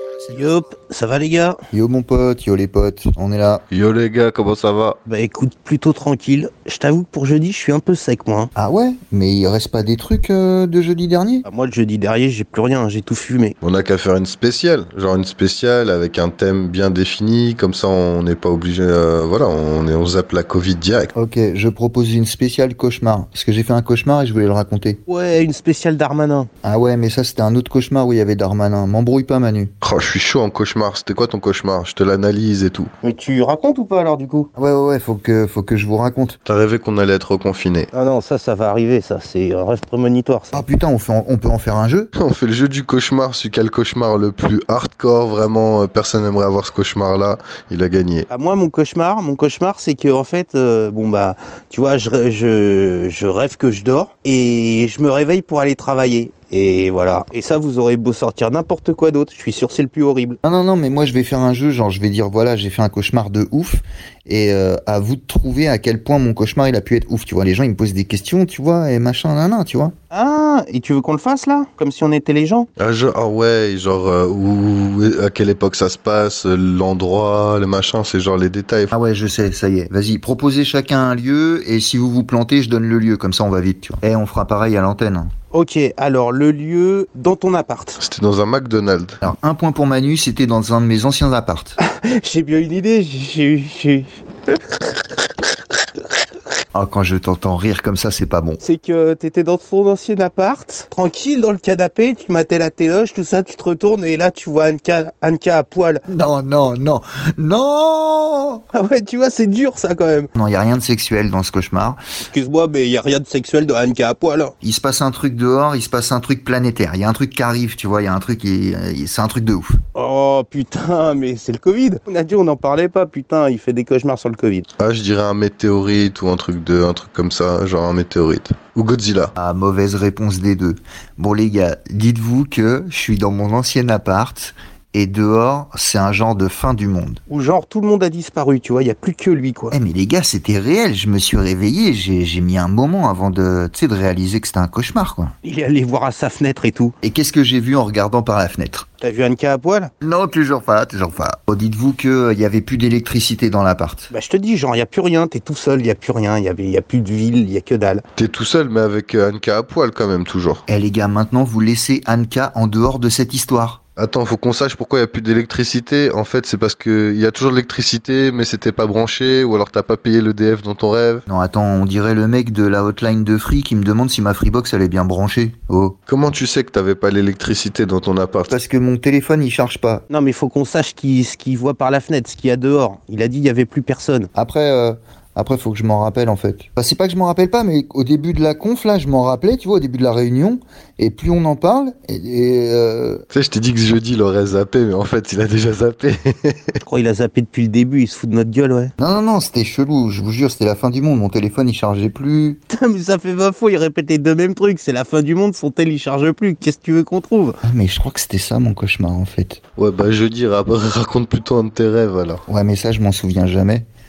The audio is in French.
Yop, ça va les gars Yo mon pote, yo les potes, on est là. Yo les gars, comment ça va Bah écoute, plutôt tranquille. Je t'avoue que pour jeudi, je suis un peu sec moi. hein. Ah ouais Mais il reste pas des trucs euh, de jeudi dernier Bah, moi, le jeudi dernier, j'ai plus rien, j'ai tout fumé. On a qu'à faire une spéciale, genre une spéciale avec un thème bien défini, comme ça on n'est pas obligé, euh, voilà, on, est, on zappe la Covid direct. Ok, je propose une spéciale cauchemar. Parce que j'ai fait un cauchemar et je voulais le raconter. Ouais, une spéciale Darmanin. Ah ouais, mais ça c'était un autre cauchemar où il y avait Darmanin. M'embrouille pas Manu. Oh, je suis chaud en cauchemar, c'était quoi ton cauchemar Je te l'analyse et tout. Mais tu racontes ou pas alors du coup Ah Ouais ouais ouais, faut que, faut que je vous raconte. T'as rêvé qu'on allait être reconfiné. Ah non, ça, ça va arriver, ça. C'est un rêve prémonitoire, ça. Ah putain, on, fait en- on peut en faire un jeu On fait le jeu du cauchemar, celui qui a le cauchemar le plus hardcore, vraiment, euh, personne n'aimerait avoir ce cauchemar-là, il a gagné. Ah, moi, mon cauchemar, mon cauchemar, c'est que en fait, euh, bon bah, tu vois, je, rê- je, je rêve que je dors et je me réveille pour aller travailler. Et voilà. Et ça, vous aurez beau sortir n'importe quoi d'autre, je suis sûr, c'est le plus horrible. Non, non, non, mais moi je vais faire un jeu, genre je vais dire voilà, j'ai fait un cauchemar de ouf, et euh, à vous de trouver à quel point mon cauchemar il a pu être ouf, tu vois. Les gens ils me posent des questions, tu vois, et machin, nan, nan, tu vois. Ah, et tu veux qu'on le fasse là, comme si on était les gens Ah, je- ah ouais, genre, euh, où, où- à quelle époque ça se passe, euh, l'endroit, le machin, c'est genre les détails. Ah ouais, je sais, ça y est. Vas-y, proposez chacun un lieu, et si vous vous plantez, je donne le lieu, comme ça on va vite, tu vois. Et on fera pareil à l'antenne. hein. Ok, alors le lieu dans ton appart. C'était dans un McDonald's. Alors, un point pour Manu, c'était dans un de mes anciens appartes. J'ai bien une idée, j'ai- j'ai- j'ai- Ah, quand je t'entends rire comme ça, c'est pas bon. c'est que t'étais dans ton ancien appart, tranquille dans le canapé, tu matais la téloche, tout ça, tu te retournes et là tu vois Anka, Anka à poil. Non, non, non, non Ah ouais, tu vois, c'est dur ça quand même. Non, y a rien de sexuel dans ce cauchemar. Excuse-moi, mais y a rien de sexuel dans Anka à poil. hein. il se passe un truc dehors, il se passe un truc planétaire. Il y a un truc qui arrive, tu vois, il y a un truc qui. euh, C'est un truc de ouf. Oh putain, mais c'est le Covid. On a dit on n'en parlait pas, putain, il fait des cauchemars sur le Covid. Ah, je dirais un météorite ou un truc de, un truc comme ça, genre un météorite. Ou Godzilla. Ah, mauvaise réponse des deux. Bon, les gars, dites-vous que je suis dans mon ancien appart et dehors, c'est un genre de fin du monde. Ou genre tout le monde a disparu, tu vois, y a plus que lui quoi. Eh, mais les gars, c'était réel. Je me suis réveillé. J'ai j'ai mis un moment avant de, tu sais, de réaliser que c'était un cauchemar, quoi. Il est allé voir à sa fenêtre et tout. Et qu'est-ce que j'ai vu en regardant par la fenêtre T'as vu Anka à poil Non, toujours pas, toujours pas. Bon, dites-vous que euh, il y avait plus d'électricité dans l'appart. Bah je te dis, genre, y a plus rien, t'es tout seul, y a plus rien, y a, y a plus de ville, y a que dalle. T'es tout seul, mais avec euh, Anka à poil quand même, toujours. Eh, les gars, maintenant, vous laissez Anka en dehors de cette histoire. Attends, faut qu'on sache pourquoi il n'y a plus d'électricité. En fait, c'est parce que il y a toujours de l'électricité, mais c'était pas branché, ou alors t'as pas payé le DF dans ton rêve. Non, attends, on dirait le mec de la hotline de Free qui me demande si ma Freebox elle est bien branchée. Oh. Comment tu sais que t'avais pas l'électricité dans ton appart Parce que mon téléphone il charge pas. Non, mais faut qu'on sache qui- ce qu'il voit par la fenêtre, ce qu'il y a dehors. Il a dit il y avait plus personne. Après, euh, après faut que je m'en rappelle en fait. Enfin, c'est pas que je m'en rappelle pas, mais au début de la conf là, je m'en rappelais, tu vois, au début de la réunion. Et plus on en parle, et, et, euh, Tu sais, je t'ai dit que jeudi il aurait zappé, mais en fait il a déjà zappé. Je crois qu'il a zappé depuis le début, il se fout de notre gueule, ouais. non non non, c'était chelou. Je vous jure, c'était la fin du monde. Mon téléphone il chargeait plus. Putain, mais ça fait 20 fois, il répète les deux mêmes trucs. C'est la fin du monde, son tel il charge plus. Qu'est-ce que tu veux qu'on trouve Ah, mais je crois que c'était ça mon cauchemar en fait. ouais, bah jeudi ra- raconte plutôt un de tes rêves alors. Ouais, mais ça je m'en souviens jamais.